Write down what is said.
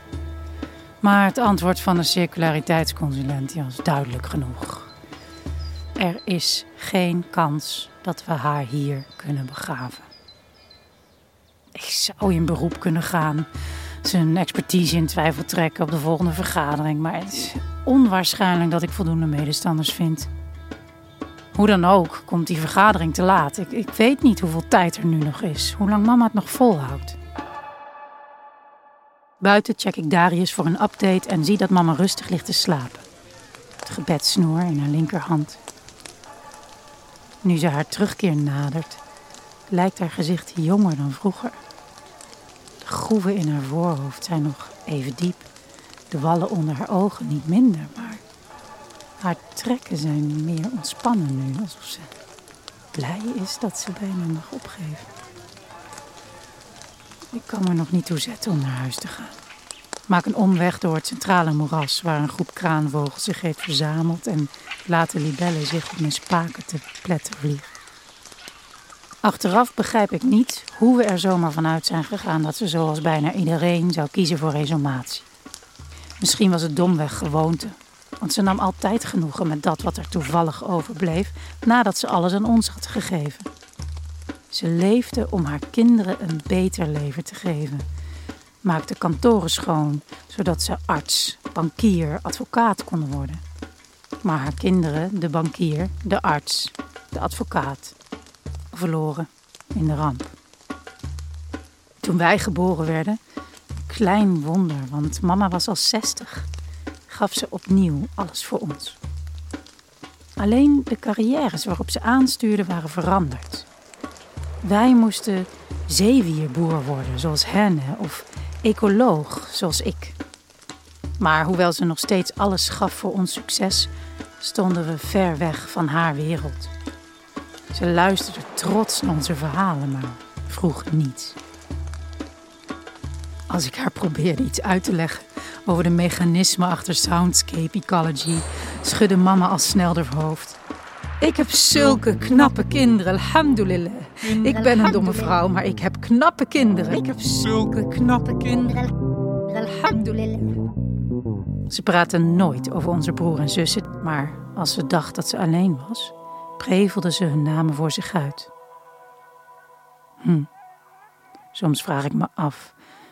Maar het antwoord van de circulariteitsconsulent was duidelijk genoeg. Er is geen kans dat we haar hier kunnen begraven. Ik zou in beroep kunnen gaan, zijn expertise in twijfel trekken op de volgende vergadering, maar het is onwaarschijnlijk dat ik voldoende medestanders vind. Hoe dan ook, komt die vergadering te laat. Ik, ik weet niet hoeveel tijd er nu nog is, hoe lang mama het nog volhoudt. Buiten check ik Darius voor een update en zie dat mama rustig ligt te slapen. Het gebedsnoer in haar linkerhand. Nu ze haar terugkeer nadert, lijkt haar gezicht jonger dan vroeger. De groeven in haar voorhoofd zijn nog even diep. De wallen onder haar ogen niet minder, maar haar trekken zijn meer ontspannen nu, alsof ze blij is dat ze bijna mag opgeven. Ik kan me nog niet toe zetten om naar huis te gaan. Maak een omweg door het centrale moeras waar een groep kraanvogels zich heeft verzameld en laten libellen zich op mijn spaken te pletten vliegen. Achteraf begrijp ik niet hoe we er zomaar vanuit zijn gegaan dat ze zoals bijna iedereen zou kiezen voor resumatie. Misschien was het domweg gewoonte, want ze nam altijd genoegen met dat wat er toevallig overbleef nadat ze alles aan ons had gegeven. Ze leefde om haar kinderen een beter leven te geven. Maakte kantoren schoon, zodat ze arts, bankier, advocaat konden worden. Maar haar kinderen, de bankier, de arts, de advocaat, verloren in de ramp. Toen wij geboren werden, klein wonder, want mama was al 60, gaf ze opnieuw alles voor ons. Alleen de carrières waarop ze aanstuurde waren veranderd. Wij moesten zeewierboer worden, zoals hen, of ecoloog, zoals ik. Maar hoewel ze nog steeds alles gaf voor ons succes, stonden we ver weg van haar wereld. Ze luisterde trots naar onze verhalen, maar vroeg niets. Als ik haar probeerde iets uit te leggen over de mechanismen achter soundscape ecology, schudde mama al snel haar hoofd. Ik heb zulke knappe kinderen, alhamdulillah. Ik ben een domme vrouw, maar ik heb knappe kinderen. Ik heb zulke knappe kinderen. Ze praatte nooit over onze broer en zussen, maar als ze dacht dat ze alleen was, prevelde ze hun namen voor zich uit. Hm. Soms vraag ik me af